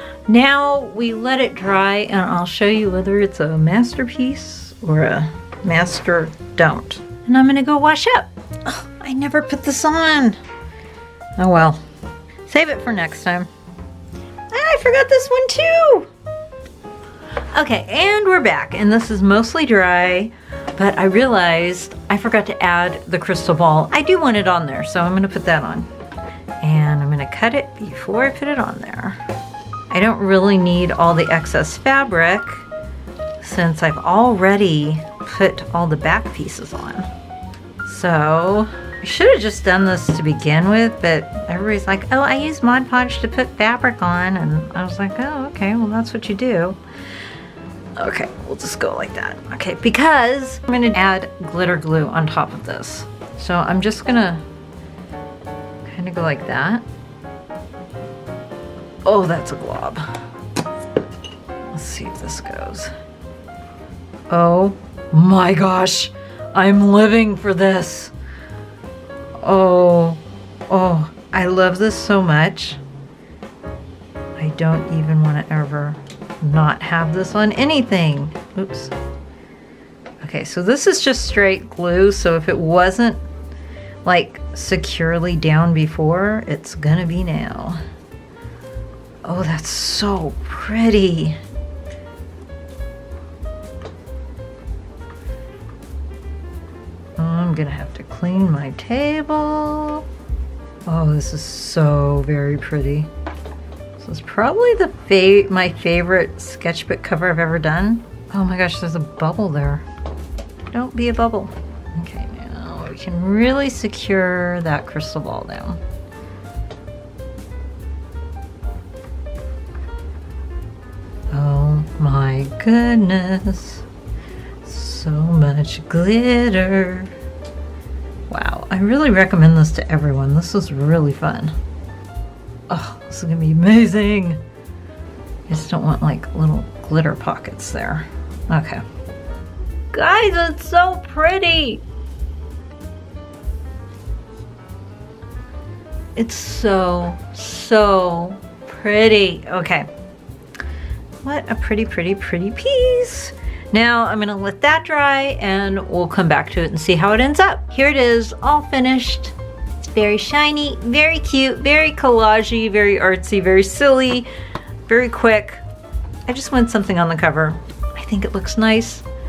Now we let it dry and I'll show you whether it's a masterpiece or a master don't. And I'm gonna go wash up. Oh, I never put this on. Oh well. Save it for next time. Ah, I forgot this one too. Okay, and we're back, and this is mostly dry, but I realized I forgot to add the crystal ball. I do want it on there, so I'm gonna put that on. And I'm gonna cut it before I put it on there. I don't really need all the excess fabric since I've already put all the back pieces on. So I should have just done this to begin with, but everybody's like, oh, I use Mod Podge to put fabric on. And I was like, oh, okay, well, that's what you do. Okay, we'll just go like that. Okay, because I'm gonna add glitter glue on top of this. So I'm just gonna kind of go like that. Oh, that's a glob. Let's see if this goes. Oh my gosh, I'm living for this. Oh, oh, I love this so much. I don't even want to ever not have this on anything. Oops. Okay, so this is just straight glue, so if it wasn't like securely down before, it's gonna be now. Oh, that's so pretty. I'm gonna have to clean my table. Oh, this is so very pretty. This is probably the fa my favorite sketchbook cover I've ever done. Oh my gosh, there's a bubble there. Don't be a bubble. Okay, now we can really secure that crystal ball down. Oh my goodness. So much glitter. Wow, I really recommend this to everyone. This was really fun. Oh, this is gonna be amazing. I just don't want like little glitter pockets there. Okay. Guys, it's so pretty. It's so, so pretty. Okay. What a pretty, pretty, pretty piece. Now I'm gonna let that dry and we'll come back to it and see how it ends up. Here it is, all finished. Very shiny, very cute, very collagey, very artsy, very silly, very quick. I just want something on the cover. I think it looks nice.